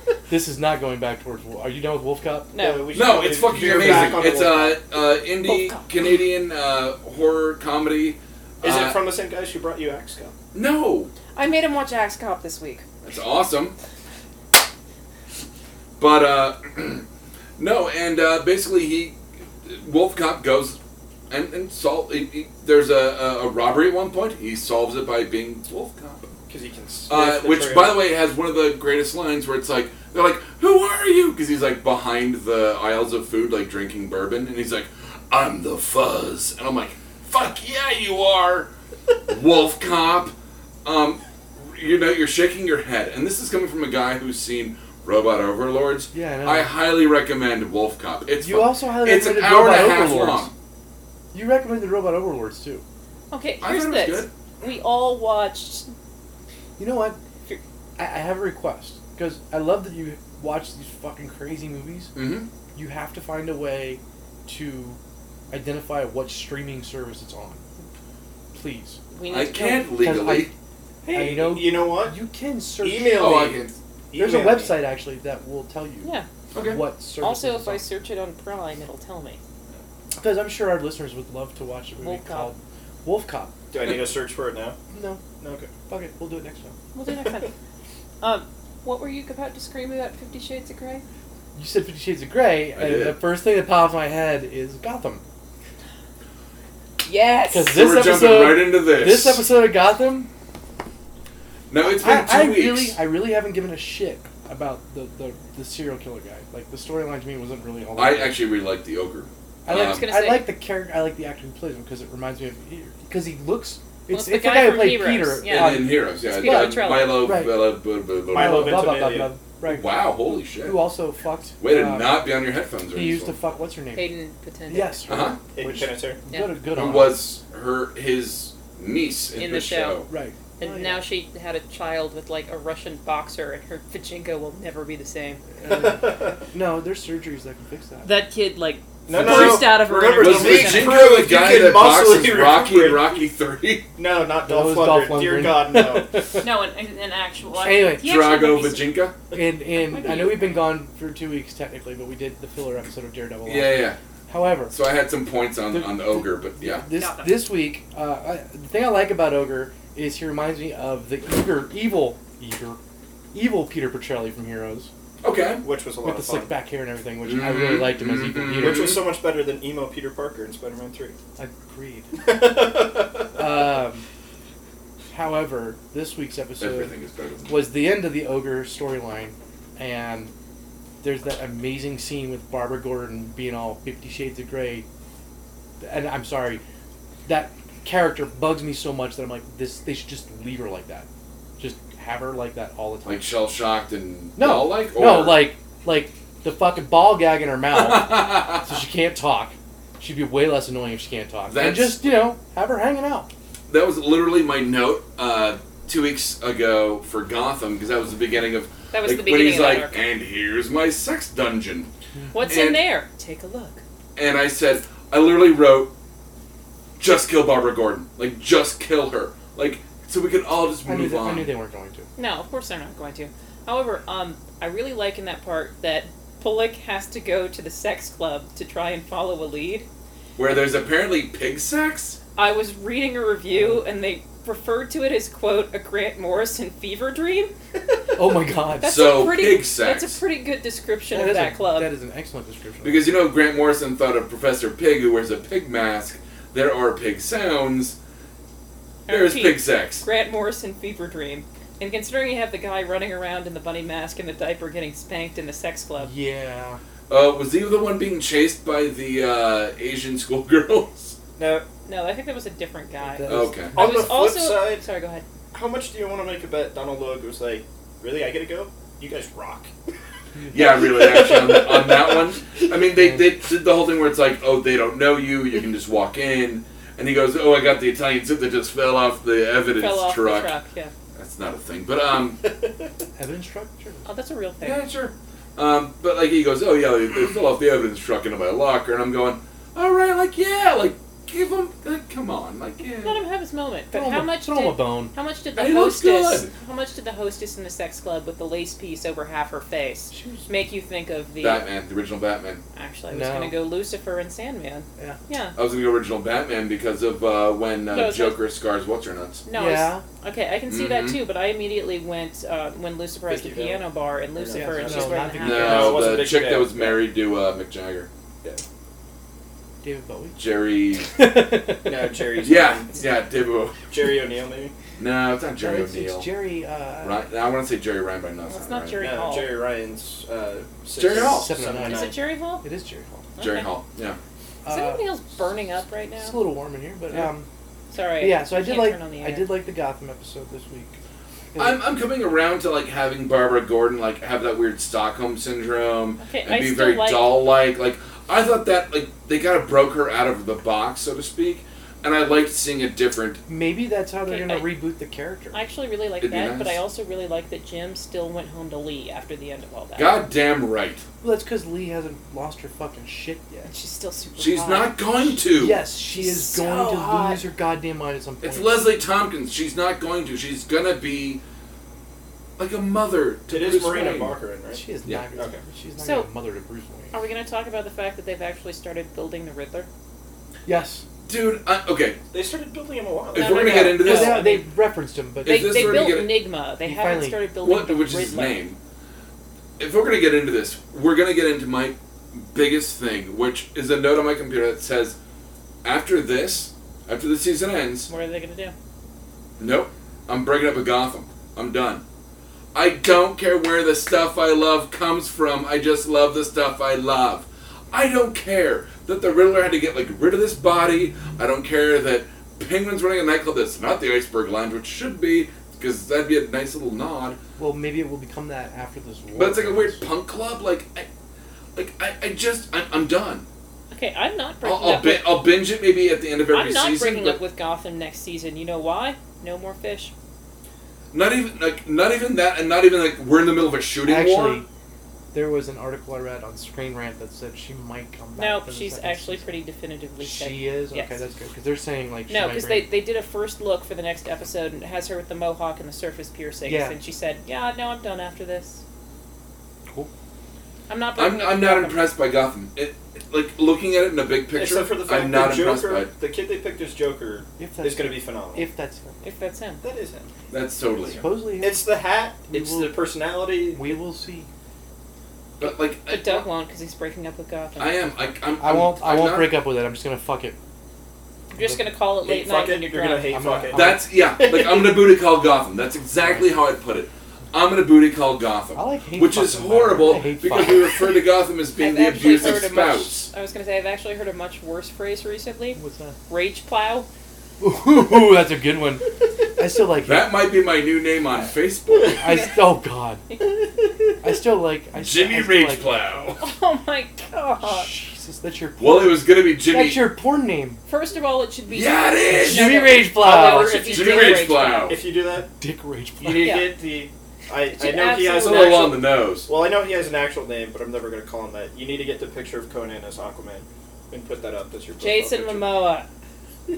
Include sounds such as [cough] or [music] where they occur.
[laughs] this is not going back towards. Wolf- Are you done with Wolf [laughs] Cop? No. we should No, probably it's fucking veer back amazing. on the It's wolf a uh, indie Canadian uh, horror comedy. cop. Is uh, it from the same guys who brought you Axe Cop? No, [laughs] I made him watch Axe Cop this week. that's awesome. But uh, [clears throat] no, and uh, basically he, Wolf Cop goes and and sol- he, he- There's a, a, a robbery at one point. He solves it by being Wolf Cop. Because he can. Uh, which, by the way, has one of the greatest lines where it's like, they're like, who are you? Because he's like behind the aisles of food, like drinking bourbon, and he's like, I'm the fuzz. And I'm like, fuck yeah, you are, wolf cop. Um, you know, you're shaking your head. And this is coming from a guy who's seen Robot Overlords. Yeah, I know. I highly recommend Wolf Cop. It's You fun. also highly It's an recommended hour Robot and a half Overlords. long. You recommended Robot Overlords too. Okay, I here's thought it was this. We all watched. You know what? I, I have a request because I love that you watch these fucking crazy movies. Mm-hmm. You have to find a way to identify what streaming service it's on. Please, We need I to can't Because legally. Hey, I know- You know what? you can search. Email Oh, I me. can. There's a Email me. website actually that will tell you Know. Yeah. Okay. what service. Also, if I search it on Prime, it'll tell me. because I'm sure our listeners would love to watch a movie Wolf Cop. called Wolf Cop. Do I need a search for it now? No, No, okay. fuck it, we'll do it next time. We'll do next [laughs] time. Um, what were you about to scream about Fifty Shades of Grey? You said Fifty Shades of Grey, I and did. the first thing that pops in my head is Gotham. Yes. 'Cause So This we're episode- jumping right into this. This episode of Gotham, No, it's been I, two I weeks. really, I really haven't given a shit about the, the, the serial killer guy. Like the storyline to me wasn't really all. I that. actually really like the ogre. I I was like, gonna I say- like the character. I like the actor who plays him because it reminds me of because he looks. Well, It's, it's the it's the guy guy who from played Heroes, Peter. Yeah. on- And in Heroes, yeah. Speaking uh, of Trello. Milo, Right. Milo, blah, blah, blah, Milo, Milo blah, blah, blah, Ventimiglia. blah, Right. Wow, holy shit. Who also fucked? Way to uh, not be on your headphones. He used to fuck. What's her name? Hayden Patton. Yes. her. Uh huh. Hayden Which- Panettiere. Yeah. Good. Good. Who on. was her his niece in, In the show. right? And Oh, yeah. now she had a child with like a Russian boxer, and her vagina will never be the same. uh, No, there's surgeries that can fix that. [laughs] That kid like [laughs] No, no, burst no. out of her. Remember, inner Was the vagina. Legion- Vijinko the You guy can that boxes muscly Rocky and recuperate. Rocky 3? No, not That was Dolph Lundgren. Dear Lundgren. God, [laughs] no. No, an, an actual. Anyway. he actually Drago might be- Vijinka? and and Might I be. know we've been gone for two weeks technically, but we did the filler episode of Daredevil. last Yeah, yeah. However, So I had some points on, The- on the ogre, but yeah. this Got them. this week, uh, I, the thing I like about Ogre is he reminds me of the eager, evil, eager, evil Peter Petrelli from Heroes Okay. Which was a with lot the of fun. Mm-hmm. slick back hair and everything, which I really Mhm, liked him as evil mhm. Peter. Which was so much better than emo Peter Parker in Spider-Man 3. agreed. Um, however, this week's episode Everything is better than was the end of the ogre storyline, and there's that amazing scene with Barbara Gordon being all Fifty Shades of Grey, and I'm sorry, that character bugs me so much that I'm like, this they should just leave her like that, just have her like that all the time. Like shell shocked and No, doll like? no, like like the fucking ball gag in her [laughs] mouth, so she can't talk. She'd be way less annoying if she can't talk. and That's- just you know have her hanging out. that was literally my note uh, two weeks ago for Gotham because that was the beginning of That was like, the when beginning he's of that like, arc. and here's my sex dungeon, What's in and- there? Take a look. and I said, I literally wrote, just kill Barbara Gordon, like just kill her, like so we could all just I knew, move they, I on. knew they weren't going to. No, of course they're not going to. However, um, I really like in that part that Pollock has to go to the sex club to try and follow a lead. Where there's apparently pig sex? I was reading a review and they referred to it as quote a Grant Morrison fever dream. Oh my god. That's So, a pretty pig sex. that's a pretty good description That of is that a- club. That is an excellent description. Because you know, Grant Morrison thought of Professor Pig, who wears a pig mask. There are pig sounds. There is Guaranteed. pig sex. Grant Morrison fever dream. And considering you have the guy running around in the bunny mask and the diaper getting spanked in the sex club. yeah. Uh, was he the one being chased by the uh, Asian [laughs] schoolgirls? Now, No, I think that was a different guy. That- Okay. I On was the flip also side- sorry, go ahead. how much do you want to make a bet? Donald Logue was like, "Really, I get to go? You guys rock." Yeah, really, actually, on, that- on that one. I mean, they, they did the whole thing where it's like, oh, they don't know you, you can just walk in. And he goes, oh, I got the Italian suit that just fell off the evidence Fell off truck. the truck, yeah. That's not a thing. But, um, [laughs] Evidence structure. Oh, that's a real thing. Yeah, sure. Um, but like he goes, oh yeah, they, they fell off the evidence truck into my locker, and I'm going, all right, like yeah, like give him, like come on, like Let yeah. him have his moment. But Throw him how a- much Throw did, him a bone. how much did the He looks hostess good. how much did the hostess in the sex club with the lace piece over half her face make you think of the Batman, the original Batman. actually I was No. gonna go Lucifer and Sandman. Yeah. Yeah. I was gonna go original Batman because of uh, when uh, No, it's Joker scars what's her nuts. No, I yeah. was- okay, I can see that Mhm. too, but I immediately went uh, when Lucifer has the Vicky Vale. piano bar and Yeah, Lucifer and no, she's not wearing the Vicky No, hat. No, it wasn't the Big chick Bad. that was married to uh, Mick Jagger, David Bowie. Jerry. no, Jerry. yeah, yeah, Dibbo. Jerry O'Neill, maybe. No, it's not Jerry No, it's, it's O'Neill. Jerry. Uh, Right? I want to say Jerry Ryan, but I know it's Well, it's not not Ryan. Jerry no, Hall. Jerry Ryan's. Uh, six- Jerry Hall. Seven and nine. Is it Jerry Hall? It is Jerry Hall. Jerry Okay. Hall. Yeah. Is Uh, anybody else burning up right it's a now? little warm in here, but Yeah. um, Sorry. yeah. So I you did can't like turn on the I air. did like the Gotham episode this week. I'm, I'm coming around to like having Barbara Gordon like have that weird Stockholm syndrome Okay, and I be still very like- doll like. Like I thought that like they kind of broke her out of the box, so to speak, and I liked seeing a different. Maybe that's how they're Okay, gonna I- reboot the character. I actually really like It'd be that, but nice. I also really like that Jim still went home to Lee after the end of all that. Goddamn right, well, that's because Lee hasn't lost her fucking shit And yet. she's still super. she's hot. not going to. Yes, she is So going to hot. lose her goddamn mind at some point. it's Leslie Tompkins. She's not going to. She's gonna be like a mother to It is Bruce Marina Wayne. Barkerin, right? She is Yeah, not. Gonna, okay. She's not So- gonna mother to Bruce Wayne. Are we going to talk about the fact that they've actually started building the Riddler? Yes. Dude, I, okay. They started building him a while. If No, ago. we're gonna no, no. get into No, this, no, they, they referenced him, but They, this they where we built get it? Enigma. They You haven't finally- started building What, the which is his Riddler. name. If we're going to get into this, we're going to get into my biggest thing, which is a note on my computer that says, after this, after the season ends, What are they going to do? nope, I'm breaking up with Gotham. I'm done. I don't care where the stuff I love comes from. I just love the stuff I love. I don't care that the Riddler had to get like rid of this body. I don't care that Penguin's running a nightclub that's not the Iceberg Lounge, which should be, because that'd be a nice little nod. well, maybe it will become that after this war. But it's like a weird punk club. Like, I, like I, I just, I'm, I'm done. Okay, I'm not I'll, breaking I'll, up. bi- with, I'll binge it maybe at the end of every I'm not season. breaking but up with Gotham next season. You know why? No more fish. not even like, not even that, and not even like we're in the middle of a shooting Actually, war. there was an article I read on Screen Rant that said she might come back. No, for the she's second actually season. pretty definitively sick. She is okay. Yes. That's good because they're saying like she No, might because they, bring- they did a first look for the next episode and it has her with the mohawk and the surface piercings, Yeah. and she said, "Yeah, no, I'm done after this." Cool. I'm not. I'm, breaking up I'm with not Gotham. impressed by Gotham. It, it- like looking at it in a big picture, Except for the fact I'm not that impressed by Joker, it. the kid they picked as Joker, if that's is going to be phenomenal. if that's If that's him, that is him. That's totally. him. supposedly It's the hat. We It's will- the personality. we will see. But like, but Doug won't because he's breaking up with Gotham. I am. I, I'm, I won't. I I'm won't not- break up with it. I'm just gonna fuck it. You're just gonna call it late Hate fuck night it. when you're You're gonna drunk. hate I'm fuck not- it. I'm That's yeah. Like I'm gonna booty call Gotham. That's exactly how I'd put it. I'm gonna booty call Gotham. I like hate which is fucking horrible better. I hate because fucking. we refer to Gotham as being I've the actually abusive heard a much- spouse. I was gonna say I've actually heard a much worse phrase recently: [laughs] What's that? rage plow. [laughs] Ooh, that's a good one. I still like hate. That might be my new name on Facebook. I s- oh god. I still like. I s- I Jimmy still like, Rageplow. Oh my Uh, god! Jesus, that's your. Well, it was gonna be Jimmy. That's your [laughs] porn name. First of all, it should be Yeah, it is! Jimmy Although Rageplow. it should be Jimmy Jimmy Rageplow. If you do that, Dick Rageplow. you need Yeah. to get the. I, I Dude, know he It's has a an absolutely. little on the actual. nose. Well, I know he has an actual name, but I'm never going to call him that. You need to get the picture of Conan as Aquaman and put that up. That's your profile Jason picture. Momoa.